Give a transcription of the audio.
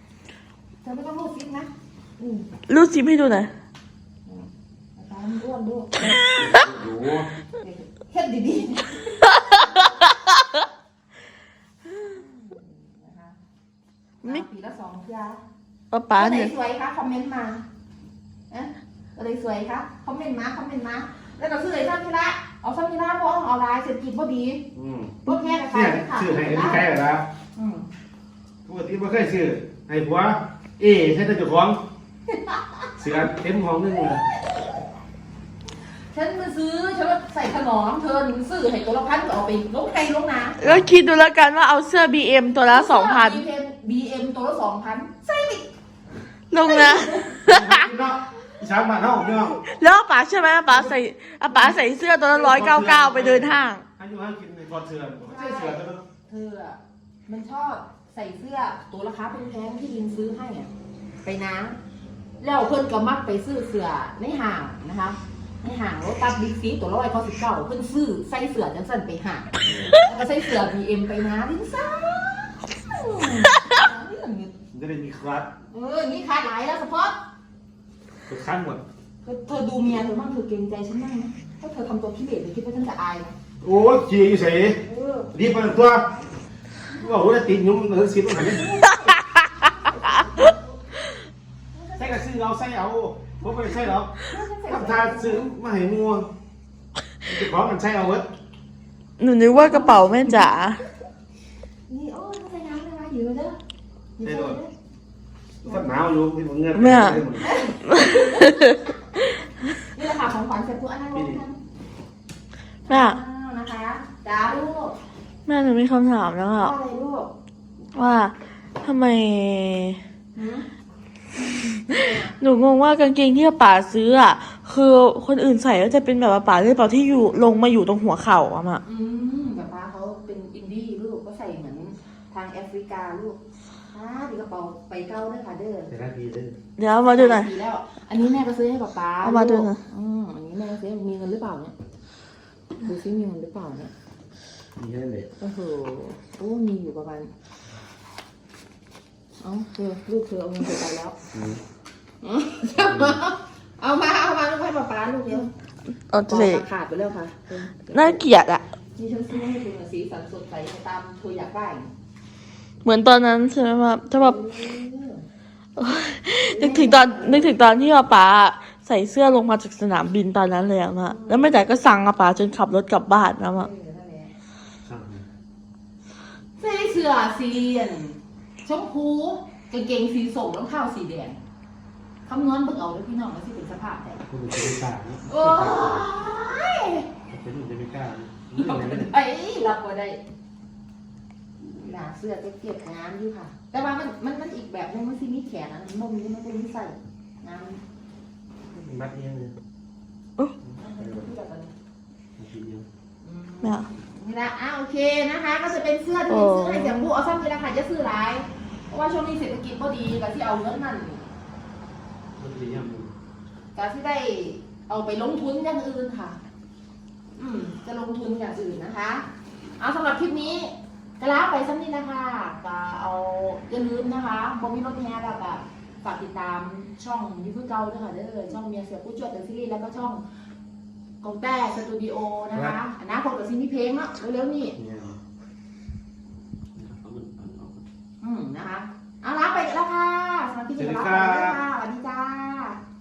เธอไม่ต้องรูดซิปนะ อืมรูดซิปให้ดูหน่อยตามันอ้วนด้วยโอ้เฮ็ดดีๆนะคะปีละสองเทื่อป้าป๋าตัวไหนเนี่ย สวยคะคอมเมนต์มาอะอะไรสวยคะคอมเมนต์มาคอมเมนต์มา แล้วก็ซื้อไอ้ซ้ำทีละเอาซ้ำทีละเพราะเอาออนไลน์เศรษฐกิจบ่ดีอืมรถแห่กับใครเนี่ยค่ะชื่อให้กันใกล้แล้ว อืมปกติไม่เคยซื้อให้ผัว เอใช่แต่เจ้าของเสือเต็มห้องนึงเลยฉันมาซื้อฉันมาใส่ขนมเธอหนูซื้อให้ตัวละพันก็เอาไปลงไทยลงน้ำ แล้วคิดดูแล้วกันว่าเอาเสื้อ BM ตัวละสองพันบีเอ็มตัวละสองพันใส่ไปลงนะเนาะ อีสานบ้านเฮาเนาะแล้วอาป๋าใช่ไหมอาป๋าใส่อาป๋าใส่เสื้อตัวละร้อยเก้าเก้าไปเดินห้าง อายุห้ากินในคอนเสือไม่ใช่เสือแต่มันเธออะมันชอบใส่เสื้อตัวราคาแพงๆที่ลินซื้อให้อะไปน้ำแล้วเพิ่นก็มักไปซื้อเสื้อในห้างนะคะ ในห้างรถตัดบิ๊กซีตัวละร้อยเก้าสิบเก้าเพิ่นซื้อใส่เสื้อจังสั่นไปห้างแล้วก็ใส่เสื้อบีเอ็มไปน้ำดิ้งซ่าจะได้มีคลาสเออนี่ขาดหลายแล้วเฉพาะ เปิดขั้นหมดเธอเธอดูเมียเธอบ้างเธอเกรงใจฉันบ้างไหมถ้าเธอทำตัวขี้เหร่เธอคิดว่าฉันจะอายไหมโอ้ยขี้อยู่ใส่เออรีบมาตัวว่าโอ้ยติดยุ่งเออสิต้องหันใส่กระซื้อเราใส่เอาผมไม่ใช่หรอกทำทาซื้อมาให้มัวจะขอมันใช่เอาเว้ยหนูนึกว่ากระเป๋าแม่จ๋านี่โอ้ยใส่น้ำอะไรอยู่เด้ออยู่ใส่เด้อ ก็หนาวอยู่ที่ผมเงินแม่นี่แหละค่ะของขวัญเสร็จปุ๊บอันนั้นลงนะแม่อ้าวนะคะจ้าลูกแม่หนูมีคำถามแล้วว่าอะอะไรลูกว่าทำไม หืมหนูงงว่ากางเกงที่อาป๋าซื้ออะคือคนอื่นใส่ก็จะเป็นแบบอาป๋าหรือเปล่าที่อยู่ลงมาอยู่ตรงหัวเข่าอะมาอืมแบบว่าเขาเป็นอินดี้ลูกก็ใส่เหมือนทางแอฟริกาลูก อ่าดีกระเป๋าไปเก้าเด้อค่ะเด้อแต่ละทีเลยเดี๋ยวเอามาดูหน่อย ดีแล้ว อันนี้แม่ก็ซื้อให้ป๊าป๊าเอามาดูหน่อย อืมอันนี้แม่ก็ซื้อให้มีเงินหรือเปล่าเนี่ยดูซิมีเงินหรือเปล่าเนี่ยมีแค่ไหนโอ้โหโอ้มีอยู่ประมาณเอ้าเธอลูกเธอเอาเงินเธอไปแล้วเอามาเอามาลูกให้ป๊าป๊าลูกเดียวเอาปอกสิขาดไปแล้วค่ะเออน่าเกลียดอะ นี่ฉันซื้อให้คุณสีสันสดใสตามเธออยากได้ เหมือนตอนนั้นใช่ไหมว่าถ้าแบบเออนึกถึงตอนนึกถึงตอนที่อาป๋าใส่เสื้อลงมาจากสนามบินตอนนั้นเลยอะมาแล้วแม่จ๋าก็สั่งอาป๋าจนขับรถกลับบ้านนะมาเออนั่นแหละสั่งใส่เสื้อสีอันชมพูกางเกงสีส้มรองเท้าสีแดงคำนวณเบิ่งเอาเลยพี่น้องว่าสิเป็นสภาพแต่คุณจะไม่กล้าโอ้ยเป็นหนุ่มจะไม่กล้ารับบ่ได้รับบ่ได้ หนาเสื้อเก็บๆงามอยู่ค่ะ แต่ว่ามันมันมันอีกแบบนึงมันสิมีแขนอันนั้นบ่มีมันบ่มีใส่งามมัดเองเลยที่แบบนั้นทีเดียวแม่อะนี่ละอะโอเคนะคะ ก็จะเป็นเสื้อที่ซื้อให้เสียบูเอาซ้ำทีละค่ะจะซื้อหลายเพราะว่าช่วงนี้เศรษฐกิจก็ดีกับที่เอาเงินนั่นมันจะยังกับที่ได้เอาไปลงทุนอย่างอื่นค่ะ อืมจะลงทุนอย่างอื่นนะคะ เอาสำหรับคลิปนี้ ก็ลาไปสักนิดนะคะก็เอาอย่าลืมนะคะบอมีรถแฮแล้วก็ฝากติดตามช่องยูทูบเก่าด้วยค่ะเด้อช่องเมียเสือผู้จวดเดอะซีรีส์แล้วก็ช่องกองแต้สตูดิโอนะคะอนาคตกับซินนี่เพลงเนาะเร็วๆนี่เนี่ยอืมนะคะเอาลาไปกันแล้วค่ะสำหรับคลิปนี้ก็ลาไปแล้วค่ะ